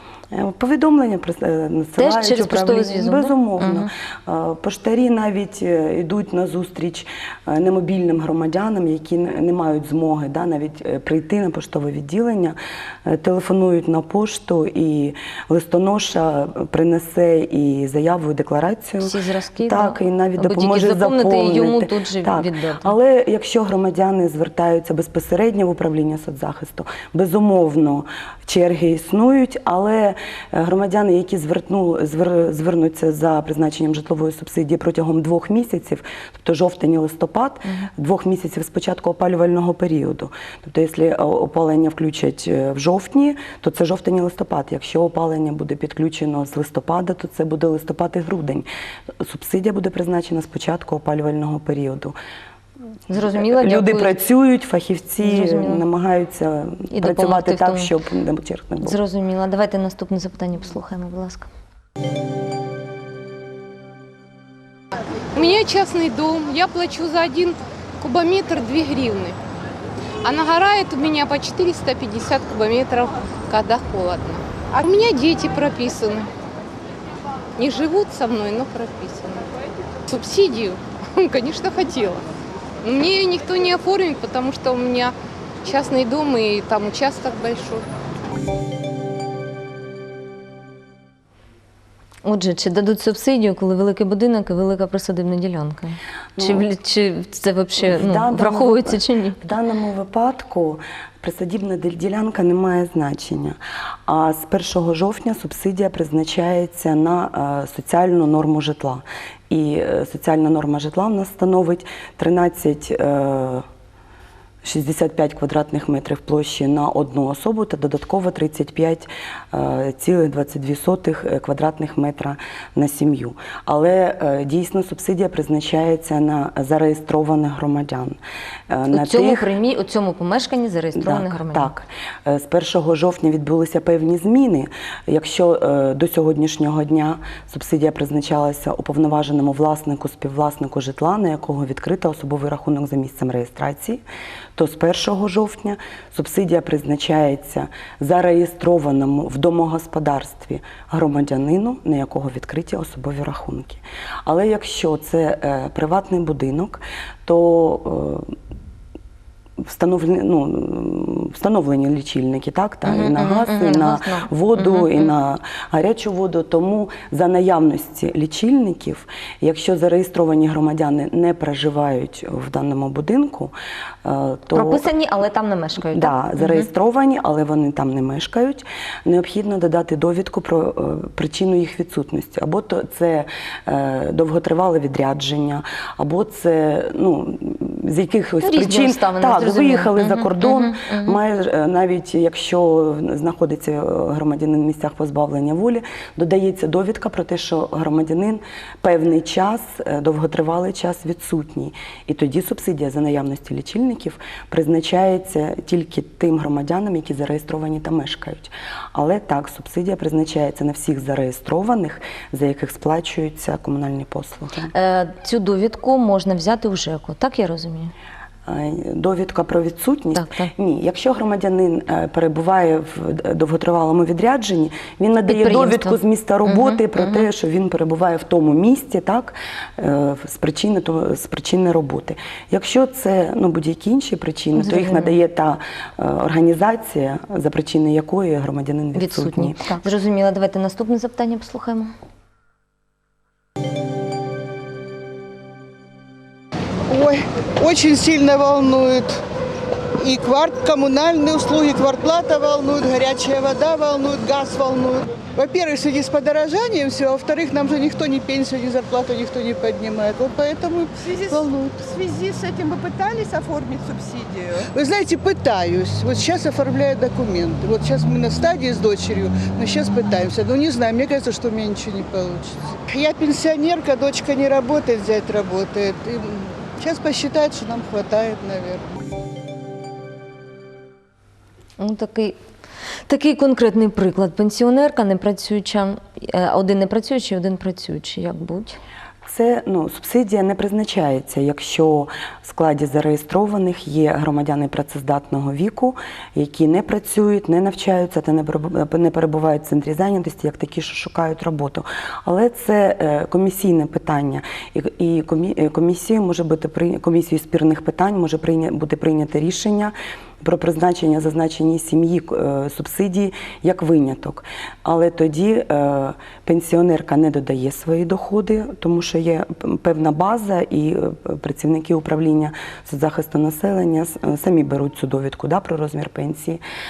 Е, Повідомлення е, надсилають через поштовий зв'язок. Безумовно. Е, Поштарі навіть йдуть на зустріч немобільним громадянам, які не мають змоги да, навіть прийти на поштове відділення, телефонують на пошту, і листоноша принесе і заяву, і декларацію. Всі зразки, Так, да? і навіть Або допоможе заповнити йому тут же так. віддати. Але якщо громадяни звертаються безпосередньо в управління соцзахисту, безумовно черги існують, але громадяни, які звернули, звер, звернуться за призначенням житлової субсидії протягом двох місяців, тобто жовтень і листопад, двох місяців з початку опалювального періоду. Тобто, якщо е, опалення включать е, в жовтні, то це жовтень і листопад. Якщо опалення буде підключено з листопада, то це буде листопад і грудень. Субсидія буде призначена з початку опалювального періоду. Зрозуміло, люди дякую. працюють, фахівці Зрозуміло. намагаються І працювати так, щоб черг не було. Зрозуміло. Давайте наступне запитання послухаємо, будь ласка. У мене чесний дом, я плачу за один кубометр 2 гривни. А нагорает у меня по 450 кубометров, когда холодно. А у меня дети прописаны. Не живут со мной, но прописаны. Субсидию, конечно, хотела. Но мне ее никто не оформит, потому что у меня частный дом и там участок большой. Отже, чи дадуть субсидію, коли великий будинок і велика присадибна ділянка? Чи, Ну, чи, чи це взагалі ну, враховується чи ні? В даному випадку присадібна ділянка не має значення. А з 1 жовтня субсидія призначається на е, соціальну норму житла. І е, соціальна норма житла в нас становить 13 е, 65 квадратних метрів площі на одну особу та додатково 35,22 квадратних метра на сім'ю. Але е, дійсно субсидія призначається на зареєстрованих громадян. Е, У цьому, тих- примі... у цьому помешканні зареєстрованих так, громадян. Так, Е, з 1 жовтня відбулися певні зміни. Якщо е, до сьогоднішнього дня субсидія призначалася уповноваженому власнику, співвласнику житла, на якого відкрито особовий рахунок за місцем реєстрації, то з 1 жовтня субсидія призначається зареєстрованому в домогосподарстві громадянину, на якого відкриті особові рахунки. Але якщо це е, приватний будинок, то е, Встановлені, ну, встановлені лічильники, так, та, і на газ, і на воду, і на гарячу воду. Тому за наявності лічильників, якщо зареєстровані громадяни не проживають в даному будинку, е, то Прописані, але там не мешкають. Да, так? зареєстровані, але вони там не мешкають. Необхідно додати довідку про е, причину їх відсутності. Або то це е, довготривале відрядження, або це ну, з якихось різні причин так. Виїхали за кордон. Майже навіть якщо знаходиться е, громадянин в місцях позбавлення волі, додається довідка про те, що громадянин певний час, е, довготривалий час відсутній. І тоді субсидія за наявності лічильників призначається тільки тим громадянам, які зареєстровані та мешкають. Але так, субсидія призначається на всіх зареєстрованих, за яких сплачуються комунальні послуги. Е, Цю довідку можна взяти у ЖЕКу, так я розумію? Е, Довідка про відсутність. Так, так. Ні, якщо громадянин е, перебуває в довготривалому відрядженні, він надає довідку з місця роботи Мгм, про мгм. те, що він перебуває в тому місці, так е, з причини то з причини роботи. Якщо це ну будь-які інші причини, то їх надає та організація, за причини якої громадянин відсутній. Відсутні. Так. Зрозуміло. Давайте наступне запитання послухаємо. Ой, очень сильно волнует. И кварт, коммунальные услуги, квартплата волнует, горячая вода волнует, газ волнует. Во-первых, в связи с подорожанием все, а во-вторых, нам же никто ни пенсию, ни зарплату никто не поднимает. Вот поэтому волнует. В связи с этим вы пытались оформить субсидию? Вы знаете, пытаюсь. Вот сейчас оформляю документы. Вот сейчас мы на стадии с дочерью, но сейчас пытаемся. Но не знаю, мне кажется, что у меня ничего не получится. Я пенсионерка, дочка не работает, зять работает. И сейчас посчитают, что нам хватает, наверное. Ну, такий, такий конкретний приклад. Пенсіонерка, не працююча, е, один не працюючий, один працюючий. Як будь? Це ну, субсидія не призначається, якщо в складі зареєстрованих є громадяни працездатного віку, які не працюють, не навчаються та не перебу- перебувають в центрі зайнятості, як такі, що шукають роботу. Але це е, комісійне питання, і, е, комісією може бути при комісією спірних питань може бути прийняте рішення. Про призначення зазначеній сім'ї е, субсидії як виняток. Але тоді е, пенсіонерка не додає свої доходи, тому що є певна база, і е, працівники управління соцзахисту населення самі беруть цю довідку да, про розмір пенсії.